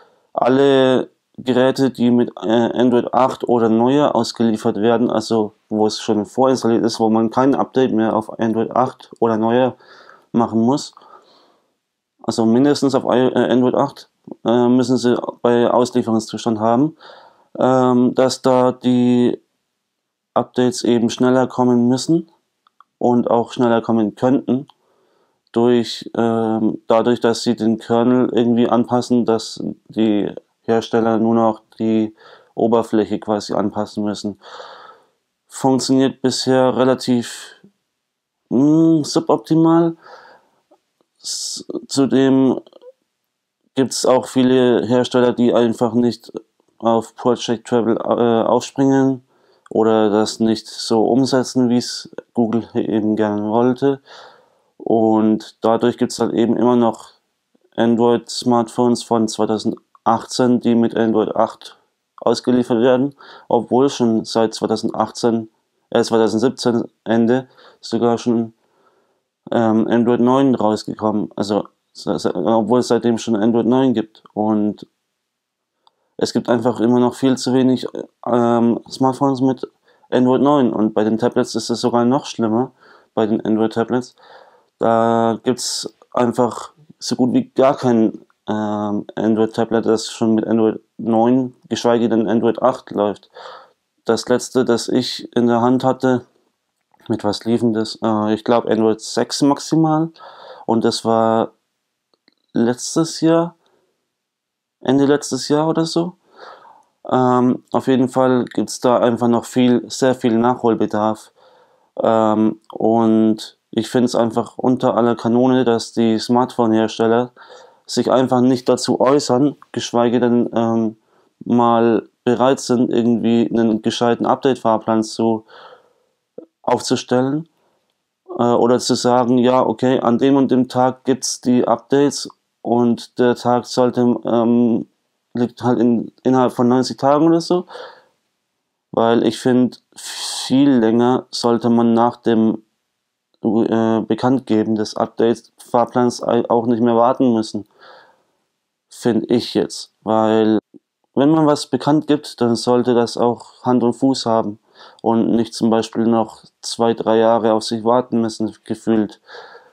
alle Geräte, die mit äh, Android 8 oder neuer ausgeliefert werden, also wo es schon vorinstalliert ist, wo man kein Update mehr auf Android 8 oder neuer machen muss. Also mindestens auf äh, Android 8 äh, müssen sie bei Auslieferungszustand haben, ähm, dass da die Updates eben schneller kommen müssen und auch schneller kommen könnten durch ähm, dadurch, dass sie den Kernel irgendwie anpassen, dass die Hersteller nur noch die Oberfläche quasi anpassen müssen. Funktioniert bisher relativ mh, hm, suboptimal. Zudem gibt es auch viele Hersteller, die einfach nicht auf Project Travel äh, aufspringen oder das nicht so umsetzen, wie es Google eben gerne wollte. Und dadurch gibt es halt eben immer noch Android-Smartphones von 2008 18, die mit Android 8 ausgeliefert werden, obwohl schon seit 2018, äh 2017 Ende sogar schon ähm, Android 9 rausgekommen, also obwohl es seitdem schon Android 9 gibt. Und es gibt einfach immer noch viel zu wenig ähm, Smartphones mit Android 9 und bei den Tablets ist es sogar noch schlimmer, bei den Android Tablets. Da gibt es einfach so gut wie gar keinen ähm, Android-Tablet, das schon mit Android 9, geschweige denn Android 8 läuft. Das letzte, das ich in der Hand hatte, mit was liefen das? Äh, ich glaube Android 6 maximal. Und das war letztes Jahr, Ende letztes Jahr oder so. Ähm, auf jeden Fall gibt es da einfach noch viel, sehr viel Nachholbedarf. Ähm, und ich finde es einfach unter aller Kanone, dass die Smartphone-Hersteller sich einfach nicht dazu äußern, geschweige denn ähm, mal bereit sind, irgendwie einen gescheiten Update-Fahrplan zu aufzustellen äh, oder zu sagen, ja, okay, an dem und dem Tag gibt es die Updates und der Tag sollte ähm, liegt halt in, innerhalb von 90 Tagen oder so. Weil ich finde, viel länger sollte man nach dem äh, Bekanntgeben des Update-Fahrplans auch nicht mehr warten müssen. Finde ich jetzt. Weil wenn man was bekannt gibt, dann sollte das auch Hand und Fuß haben und nicht zum Beispiel noch zwei, drei Jahre auf sich warten müssen, gefühlt.